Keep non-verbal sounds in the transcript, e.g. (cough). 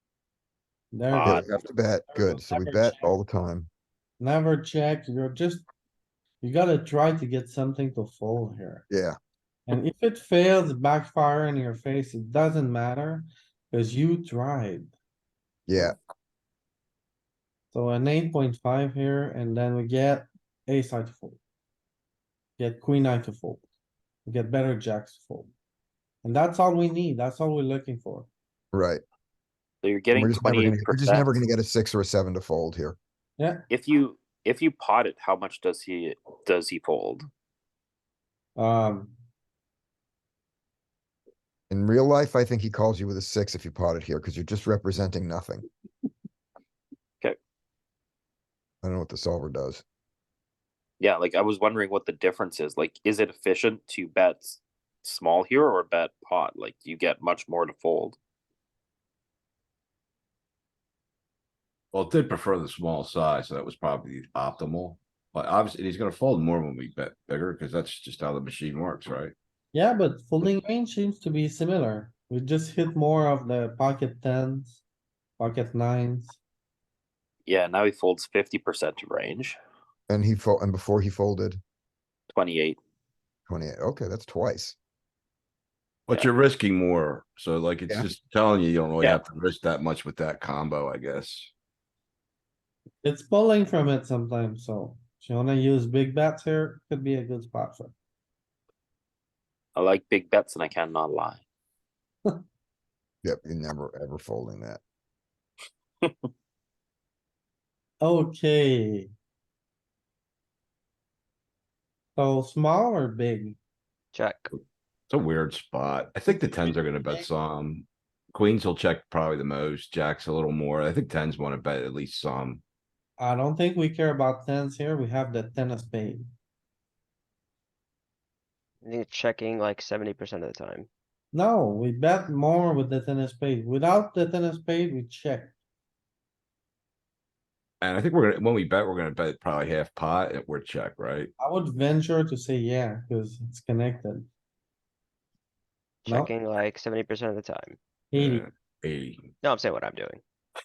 There, Yeah, it Odd. is. we have to bet, good, so we Average. bet all the time. never check, you're just, you gotta try to get something to fold here. Yeah, And if it fails, backfire in your face, it doesn't matter, cause you tried. yeah, So an eight point five here, and then we get ace high to fold. Get queen eye to fold. We Get better jacks to fold. And that's all we need, that's all we're looking for. right. So you're And getting We're just never twenty gonna, eight we're just never percent. gonna get a six or a seven to fold here. If you if you pot it, how much does he does he fold? Um, In real life, I think he calls you with a six if you pot it here, because you're just (laughs) representing nothing. 'Kay. I don't know what the solver does. Yeah, like I was wondering what the difference is. Like, is it efficient to bet s- small here or bet pot? Like, you get much more to fold. Well, it did prefer the small size, so that was probably optimal. But obviously, he's gonna fold more when we bet bigger, because that's just how the machine works, right? yeah, but folding range seems to be similar. We just hit more of the pocket tens, pocket nines. Yeah, now he folds fifty percent of range, And he fold, and before he folded, twenty eight. twenty-eight, okay, that's twice. Yeah. But you're risking more, so like, it's Yeah. just telling you, you don't really Yeah. have to risk that much with that combo, I guess. It's pulling from it sometimes, so if you wanna use big bets here, could be a good spot for. it. I like big bets, and I cannot lie. Yep, you're never, ever folding that. Okay. So small or big? Check. It's a weird spot. I think the tens are gonna bet some. Queens will check probably the most, jacks a little more. I think tens wanna bet at least some. I don't think we care about tens here. We have the ten of spade. I think it's checking like seventy percent of the time. No, we bet more with the ten of spade. Without the ten of spade, we check. And I think we're gonna, when we bet, we're gonna bet probably half pot and we're check, right? I would venture to say yeah, cuz it's connected. No. Checking like seventy percent of the time. Eighty, Uh, Eighty. No, I'm saying what I'm doing.